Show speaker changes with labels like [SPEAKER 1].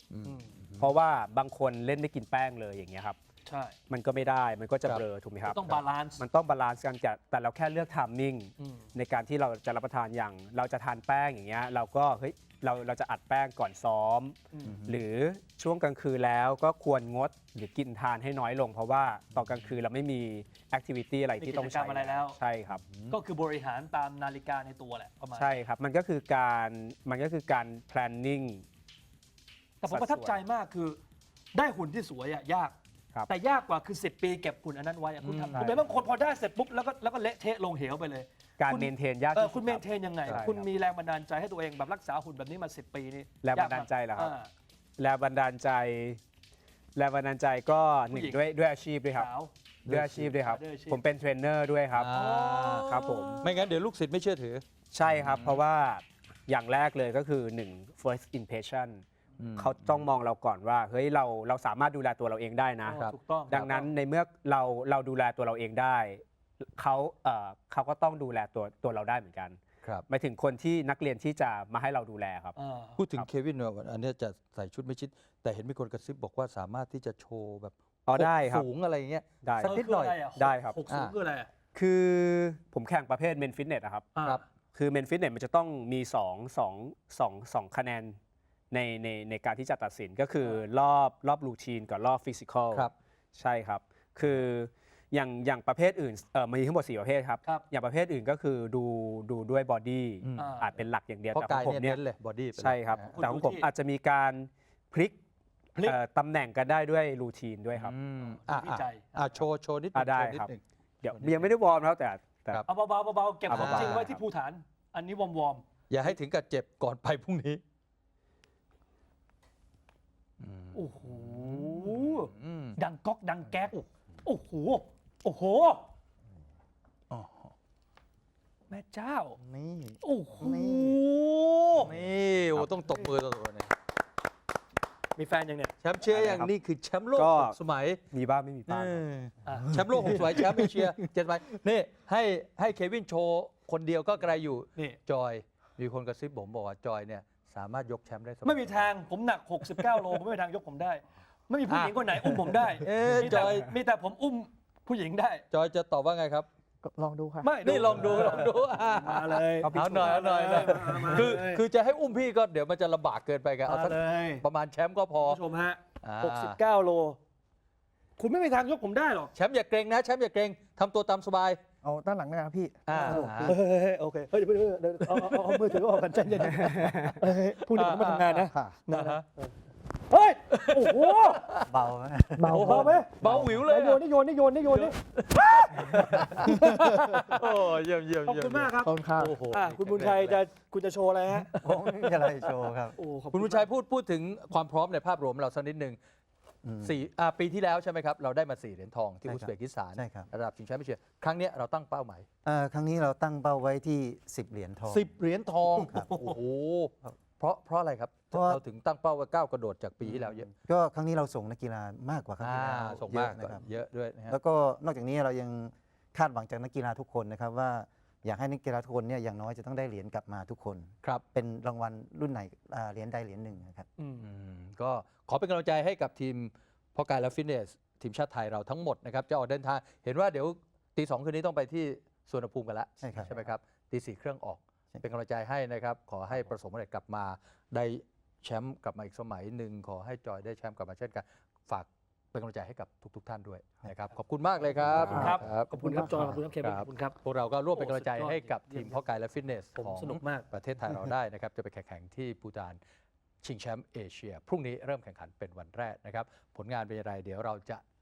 [SPEAKER 1] อืม
[SPEAKER 2] อืม
[SPEAKER 3] เพราะว่าบางคนเล่นไม่กินแป้งเลยอย่างเงี้ยครับ
[SPEAKER 2] ใช่
[SPEAKER 3] มันก็ไม่ได้มันก็จะ
[SPEAKER 1] ครับ
[SPEAKER 3] เบลอถูกไหมครับ
[SPEAKER 2] ต้องบาลานซ์
[SPEAKER 3] มันต้องบาลานซ์กันจะแต่เราแค่เลือกทามมิ่ง
[SPEAKER 2] อืม
[SPEAKER 3] ในการที่เราจะรับประทานอย่าง เราจะทานแป้งอย่างเงี้ยเราก็เฮ้ย เราเราจะอัดแป้งก่อนซ้อม
[SPEAKER 2] อืม
[SPEAKER 3] หรือช่วงกลางคืนแล้วก็ควรงดหรือกินทานให้น้อยลง เพราะว่าตอนกลางคืนเราไม่มีแอคทิวิตี้อะไรที่ต้อง
[SPEAKER 2] มีกิจกรร
[SPEAKER 3] ใช้
[SPEAKER 2] มอะไรแล้ว
[SPEAKER 3] ใช่ครับ
[SPEAKER 2] ก็คือบริหารตามนาฬิกาในตัวแหละประมาณ
[SPEAKER 3] ใช่ครับ มันก็คือการมันก็คือการ planning
[SPEAKER 2] แต่ผมประทับใจมากคือได้หุ่นที่สวยอะยาก
[SPEAKER 3] ครับ
[SPEAKER 2] แต่ยากกว่าคือ 10 ปีเก็บหุ่นอันนั้นไว้อะคุณ
[SPEAKER 1] อืม
[SPEAKER 2] ทำคุณเป็นบางคนพอได้เสร็จปุ๊บแล้วก็แล้วก็เละเทะลงเหวไปเลย
[SPEAKER 3] การ
[SPEAKER 2] คุณ
[SPEAKER 3] เมนเทนยาก
[SPEAKER 2] เออ
[SPEAKER 3] ที่สุด
[SPEAKER 2] คุณเมนเทนยังไง
[SPEAKER 3] ใช่
[SPEAKER 2] คุณ
[SPEAKER 3] รับ
[SPEAKER 2] มีแรงบันดาลใจให้ตัวเองแบบรักษาหุ่นแบบนี้มา 10 ปีนี่
[SPEAKER 3] แรงบันดาลใจเหรอครับ
[SPEAKER 2] อ่า
[SPEAKER 3] แรงบันดาลใจแรงบันดาลใจก็หนึ่ง
[SPEAKER 2] ผู้หญิง
[SPEAKER 3] ด้วยด้วยอาชีพด้วยครับ
[SPEAKER 2] สาว
[SPEAKER 3] ด้วยอาชีพด้วยครับ
[SPEAKER 2] ด้วยอาชีพ
[SPEAKER 3] ผมเป็นเทรนเนอร์ด้วยครับ
[SPEAKER 1] อ่า
[SPEAKER 3] ครับผม
[SPEAKER 1] ไม่งั้นเดี๋ยวลูกศิษย์ไม่เชื่อถือ
[SPEAKER 3] ใช่ครับ เพราะว่าอย่างแรกเลยก็คือ 1 first impression
[SPEAKER 1] อืม
[SPEAKER 3] เขาต้องมองเราก่อนว่า เฮ้ยเราเราสามารถดูแลตัวเราเองได้นะ
[SPEAKER 2] อ๋อถูกต้อง
[SPEAKER 3] ดังนั้นในเมื่อเราเราดูแลตัวเราเองได้ เขาเอ่อเขาก็ต้องดูแลตัวตัวเราได้เหมือนกัน
[SPEAKER 1] ครับ
[SPEAKER 3] หมายถึงคนที่นักเรียนที่จะมาให้เราดูแลครับ
[SPEAKER 2] อ่า
[SPEAKER 1] พูดถึงเควินเนี่ยอันเนี้ยจะใส่ชุดไม่ชิด แต่เห็นมีคนกระซิบบอกว่าสามารถที่จะโชว์แบบ
[SPEAKER 3] อ๋อได้ครับ
[SPEAKER 1] สูงอะไรอย่างเงี้ย
[SPEAKER 3] ได้
[SPEAKER 1] สักนิดหน่อย
[SPEAKER 2] เคืะะ
[SPEAKER 3] ได้ครับ
[SPEAKER 2] หกสูง
[SPEAKER 1] อ่า
[SPEAKER 2] คืออะไรอะ
[SPEAKER 3] คือผมแข่งประเภทเมนฟิตเนสครับ
[SPEAKER 2] อ่า
[SPEAKER 1] ครับ
[SPEAKER 3] คือเมนฟิตเนสมันจะต้องมี2 2 2 2คะแนนในในในการที่จะตัดสินก็คือรอบรอบรูทีนกับรอบฟิสิกอล
[SPEAKER 1] ครับ
[SPEAKER 3] ใช่ครับ คือ อย่างอย่างประเภทอื่นเออมีทั้งหมด4ประเภทครับ
[SPEAKER 2] ครับ
[SPEAKER 3] อย่างประเภทอื่นก็คือดูดูด้วยบอดี้
[SPEAKER 1] อืม
[SPEAKER 2] อ่า
[SPEAKER 3] อาจเป็นหลักอย่างเดียว
[SPEAKER 1] เพราะ
[SPEAKER 3] แต่ข
[SPEAKER 1] กา
[SPEAKER 3] อยงผม
[SPEAKER 1] เนี่ย
[SPEAKER 3] เนี่ย
[SPEAKER 1] เน้นเลยบอดี้
[SPEAKER 3] ใช่ครับ
[SPEAKER 2] คุณ
[SPEAKER 3] แต่ของผม
[SPEAKER 2] ดูที่
[SPEAKER 3] อาจจะมีการพลิก
[SPEAKER 2] พลิก
[SPEAKER 3] เอ่อตำแหน่งกันได้ด้วยรูทีนด้วยครับ
[SPEAKER 1] อืม
[SPEAKER 2] ดู
[SPEAKER 1] อะ
[SPEAKER 2] ที่ใจ
[SPEAKER 1] อะโชว์โชว์นิดหนึ
[SPEAKER 3] อะ
[SPEAKER 1] ง
[SPEAKER 3] ได้
[SPEAKER 1] โชว์นิ
[SPEAKER 3] ครับ
[SPEAKER 1] หนึ่ง
[SPEAKER 3] เดี๋ยวยังไม่ได้วอร์มแล้วแต่แต่
[SPEAKER 1] ครับ
[SPEAKER 2] เอาเบาๆเบาๆเก็บ
[SPEAKER 3] เอา
[SPEAKER 2] ของ
[SPEAKER 3] เบาๆ
[SPEAKER 2] จริงไว้
[SPEAKER 3] ครับ
[SPEAKER 2] ที่ภูฐาน อันนี้วอมวอม
[SPEAKER 1] อย่าให้ถึงกับเจ็บก่อนไปพรุ่งนี้อืม
[SPEAKER 2] ๆโอ้โห
[SPEAKER 1] อืม
[SPEAKER 2] ดังก๊อกดังแก๊กโอ้โห โอ้โห
[SPEAKER 1] อ๋อ
[SPEAKER 2] แม่เจ้า
[SPEAKER 1] นี่
[SPEAKER 2] โอ้โห
[SPEAKER 1] นี่โอ้ต้องตบมือตบมือเนี่ย
[SPEAKER 2] มีแฟนยังเนี่ย
[SPEAKER 1] แชมป์เชียร์อย่าง
[SPEAKER 3] อะไรครับ
[SPEAKER 1] นี้คือแชมป์โลก
[SPEAKER 3] ก็
[SPEAKER 1] หกสมัย
[SPEAKER 3] มีบ้างไม่มีบ้าง
[SPEAKER 1] เอ
[SPEAKER 3] ครับ
[SPEAKER 1] อ
[SPEAKER 2] อะ
[SPEAKER 1] แชมป์โลกหกสมัยแชมป์เอเชียเจ็ดสมัยนี่ให้ให้เควินโชว์คนเดียวก็ไกลอยู่
[SPEAKER 2] นี่
[SPEAKER 1] จอยมีคนกระซิบผมบอกว่าจอยเนี่ยสามารถยกแชมป์ได้สำเร็จ
[SPEAKER 2] ไม่มีทางผมหนัก 69 โลผมไม่มีทางยกผมได้ ไม่มีผู้หญิงคนไหนอุ้มผมได้
[SPEAKER 1] เอ๊ะ
[SPEAKER 2] มีแต่
[SPEAKER 1] จอย
[SPEAKER 2] มีแต่ผมอุ้ม ผู้หญิงได้
[SPEAKER 1] จอยจะตอบว่าไงครับ
[SPEAKER 4] ก็ลองดูค่ะ
[SPEAKER 2] ไม่
[SPEAKER 1] นี่ลองดูลองดูอะ
[SPEAKER 2] มาเลย
[SPEAKER 1] เอาหน่อยเอาหน่อยหน่อย
[SPEAKER 2] มา
[SPEAKER 1] คือ
[SPEAKER 2] เลย
[SPEAKER 1] คือจะให้อุ้มพี่ก็เดี๋ยวมันจะลำบากเกินไปกันเอา
[SPEAKER 2] มา
[SPEAKER 1] สัก
[SPEAKER 2] เลย
[SPEAKER 1] ประมาณแชมป์ก็พอ
[SPEAKER 2] คุณผู้ชมฮะ
[SPEAKER 1] อ่า
[SPEAKER 2] 69 โล คุณไม่มีทางยกผมได้หรอก
[SPEAKER 1] แชมป์อย่าเกรงนะแชมป์อย่าเกรงทำตัวตามสบาย
[SPEAKER 4] เอาด้านหลังนะครับพี่
[SPEAKER 1] อ่า
[SPEAKER 4] สะดวกพี่
[SPEAKER 2] เฮ้ยโอเคเฮ้ยเดี๋ยวเดี๋ยวเดี๋ยวเอาเอาเอาเอามือถือออกกันใจเย็นๆเฮ้ยผู้หญิงต้องมาทำงานนะ
[SPEAKER 4] ค่ะ
[SPEAKER 2] นะฮะเฮ้ย โอ้โห
[SPEAKER 5] เบาไหม
[SPEAKER 2] เบาเบาไหม
[SPEAKER 1] เบาหวิวเลย
[SPEAKER 2] โยนนี่โยนนี่โยนนี่โยนนี่
[SPEAKER 1] โอ้เยี่ยมเยี่ยม
[SPEAKER 2] ขอบ
[SPEAKER 1] เยี่ย
[SPEAKER 2] คุณมากครับ
[SPEAKER 4] ขอบคุณครับ
[SPEAKER 1] โอ้โห
[SPEAKER 2] อะคุณบุญชัยจะคุณจะโชว์อะไรฮะ
[SPEAKER 5] ผมไม่มีอะไรโชว์ครับ
[SPEAKER 2] โอ้ขอบ
[SPEAKER 1] คุณบุญชัยพูดพูดถึงความพร้อมในภาพรวมเราสักนิดหนึ่ง
[SPEAKER 5] อืม
[SPEAKER 1] สี่อ่าปีที่แล้วใช่ไหมครับ เราได้มาสี่เหรียญทองที่
[SPEAKER 5] ใช่
[SPEAKER 1] อุ
[SPEAKER 5] ครับ
[SPEAKER 1] ซเบกิสถาน
[SPEAKER 5] ใช่ครับ
[SPEAKER 1] ระดับชิงแชมป์เอเชียครั้งเนี้ยเราตั้งเป้าหมาย
[SPEAKER 5] เอ่อครั้งนี้เราตั้งเป้าไว้ที่ 10 เหรียญทอง
[SPEAKER 1] สิบเหรียญทอง
[SPEAKER 5] ครับ
[SPEAKER 1] โอ้โห เพราะเพราะอะไรครับ
[SPEAKER 5] เพราะว่า
[SPEAKER 1] เราถึงตั้งเป้าว่าก้าวกระโดดจากปีที่แล้วเยอะ
[SPEAKER 5] ก็ครั้งนี้เราส่งนักกีฬามากกว่าครั้ง
[SPEAKER 1] อ่า
[SPEAKER 5] ที่แล้ว
[SPEAKER 1] ส่ง
[SPEAKER 5] เย
[SPEAKER 1] มาก
[SPEAKER 5] อะนะครับ
[SPEAKER 1] เยอะด้วยนะฮะ
[SPEAKER 5] แล้วก็นอกจากนี้เรายังคาดหวังจากนักกีฬาทุกคนนะครับว่าอยากให้นักกีฬาทุกคนเนี่ยอย่างน้อยจะต้องได้เหรียญกลับมาทุกคน
[SPEAKER 1] ครับ
[SPEAKER 5] เป็นรางวัลรุ่นไหนอ่าเหรียญใดเหรียญหนึ่งนะครับ
[SPEAKER 2] อืม
[SPEAKER 1] อืมก็ขอเป็นกำลังใจให้กับทีมพ่อกายและฟิตเนส ทีมชาติไทยเราทั้งหมดนะครับ จะออกเดินทาง เห็นว่าเดี๋ยวตีสองคืนนี้ต้องไปที่สวนภูมิกันแล้ว
[SPEAKER 5] ใช่ครับ
[SPEAKER 1] ไหมครับตีสี่เครื่องออก
[SPEAKER 5] ใช่
[SPEAKER 1] เป็นกำลังใจให้นะครับ ขอให้ประสบความสำเร็จกลับมาได้แชมป์กลับมาอีกสมัยหนึ่งขอให้จอยได้แชมป์กลับมาเช่นกัน ฝากเป็นกำลังใจให้กับทุก ๆ ท่านด้วยนะครับขอบคุณมากเลยครับ
[SPEAKER 2] ขอบคุณครับขอบคุณครับจอห์นขอบคุณครับเควิน
[SPEAKER 1] ครับ
[SPEAKER 2] ขอบคุณครับ
[SPEAKER 1] พวกเราก็ร่วมเป็นกำลังใจ
[SPEAKER 2] โอ้สุดยอด
[SPEAKER 1] ให้กับ
[SPEAKER 2] เยี่
[SPEAKER 1] ที
[SPEAKER 2] ย
[SPEAKER 1] ม
[SPEAKER 2] ม
[SPEAKER 1] พ่อกายและฟิตเนส
[SPEAKER 2] ผม
[SPEAKER 1] ของ
[SPEAKER 2] สนุกมาก
[SPEAKER 1] ประเทศไทยเราได้นะครับจะไปแข่งขันที่ปูตานชิงแชมป์เอเชีย พรุ่งนี้เริ่มแข่งขันเป็นวันแรกนะครับ ผลงานเป็นอย่างไรเดี๋ยวเราจะ